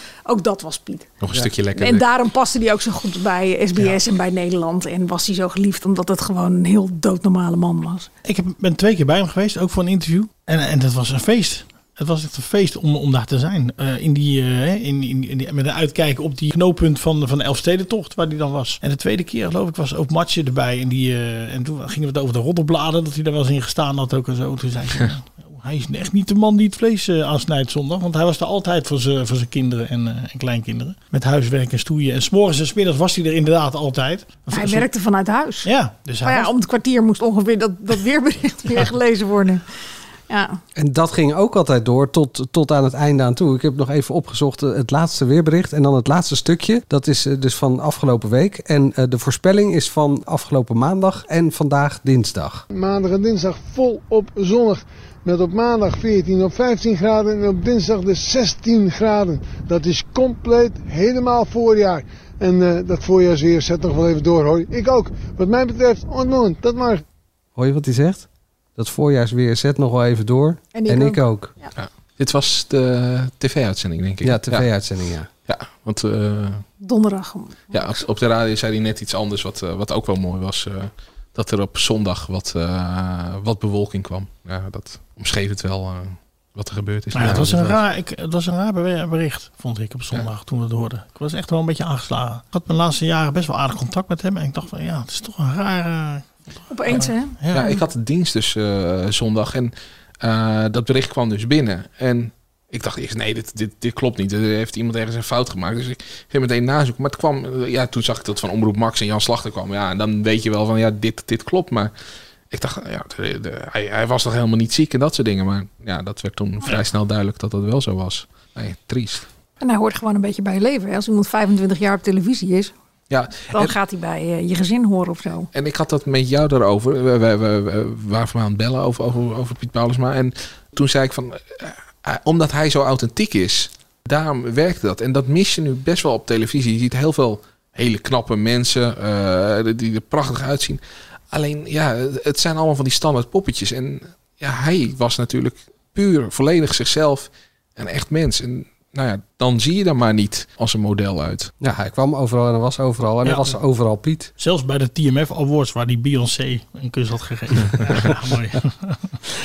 ook dat was Piet. Nog een stukje lekker. En daarom paste hij ook zo goed bij SBS en bij Nederland. En was hij zo geliefd omdat het gewoon een heel doodnormale man was. Ik heb, ben twee keer bij hem geweest, ook voor een interview. En, en dat was een feest. Het was echt een feest om, om daar te zijn. Eh, in die, eh, in, in, in die, met een uitkijk op die knooppunt van, van de Elfstedentocht, waar die dan was. En de tweede keer, geloof ik, was ook Matje erbij. En, die, eh, en toen gingen we het over de roddelbladen, dat hij daar wel eens in gestaan had ook en zo. Toen zei ze, "Nou, hij is echt niet de man die het vlees eh, aansnijdt zondag. Want hij was er altijd voor zijn voor zijn kinderen en, eh, en kleinkinderen. Met huiswerk en stoeien. En s'morgens en s'middags was hij er inderdaad altijd. Hij werkte vanuit huis. Ja, dus hij Maar ja, was- om het kwartier moest ongeveer dat, dat weerbericht weer gelezen worden. Ja. En dat ging ook altijd door tot, tot aan het einde aan toe. Ik heb nog even opgezocht eh, het laatste weerbericht. En dan het laatste stukje. Dat is eh, dus van afgelopen week. En eh, de voorspelling is van afgelopen maandag en vandaag dinsdag. Maandag en dinsdag volop zonnig. Met op maandag 14 of 15 graden en op dinsdag de 16 graden. Dat is compleet helemaal voorjaar. En eh, dat voorjaarsweer zet nog wel even door hoor. Ik ook. Wat mij betreft, ontmoet, dat maar. Hoor je wat hij zegt? Dat voorjaarsweer zet nog wel even door. En ik ook. ook. Dit was de eh, tv-uitzending, denk ik. Ja, tv-uitzending, ja. Ja, want eh, Donderdag. om- ja, als- op de radio zei hij net iets anders, wat, eh, wat ook wel mooi was. eh, dat er op zondag wat, eh, wat bewolking kwam. Ja, dat omschreef het wel eh, wat er gebeurd is. Maar Nou ja, het, Ja, was dat een raar, ik, het was een raar bewe- bericht, vond ik op zondag toen we het hoorden. Ik was echt wel een beetje aangeslagen. Ik had mijn laatste jaren best wel aardig contact met hem. En ik dacht van ja, het is toch een rare... Opeens, hè? Ja, Ja, ik had de dienst dus eh, zondag en eh, dat bericht kwam dus binnen. En ik dacht eerst, nee, dit, dit, dit klopt niet. Er heeft iemand ergens een fout gemaakt. Dus ik ging meteen nazoeken. Maar het kwam, eh, ja, toen zag ik dat van Omroep Max en Jan Slachter kwam. Ja, en dan weet je wel van, ja, dit, dit klopt. Maar ik dacht, ja, de- de- hij, hij was toch helemaal niet ziek en dat soort dingen. Maar ja, dat werd toen vrij snel duidelijk dat dat wel zo was. Nee, triest. En hij hoort gewoon een beetje bij je leven. hè. Als iemand 25 jaar op televisie is, Ja, dan en- gaat hij bij eh, je gezin horen of zo. En ik had dat met jou daarover. We, we, we, we waren van aan het bellen over, over, over Piet Paulusma. En toen zei ik van... eh, eh, omdat hij zo authentiek is, daarom werkte dat. En dat mis je nu best wel op televisie. Je ziet heel veel hele knappe mensen eh, die er prachtig uitzien. Alleen, ja, het zijn allemaal van die standaard poppetjes. En ja, hij was natuurlijk puur, volledig zichzelf en echt mens. En nou ja, dan zie je er maar niet als een model uit. Ja, hij kwam overal en hij was overal. En hij Ja. was overal Piet. Zelfs bij de TMF Awards waar die Beyoncé een kus had gegeven. ja, mooi.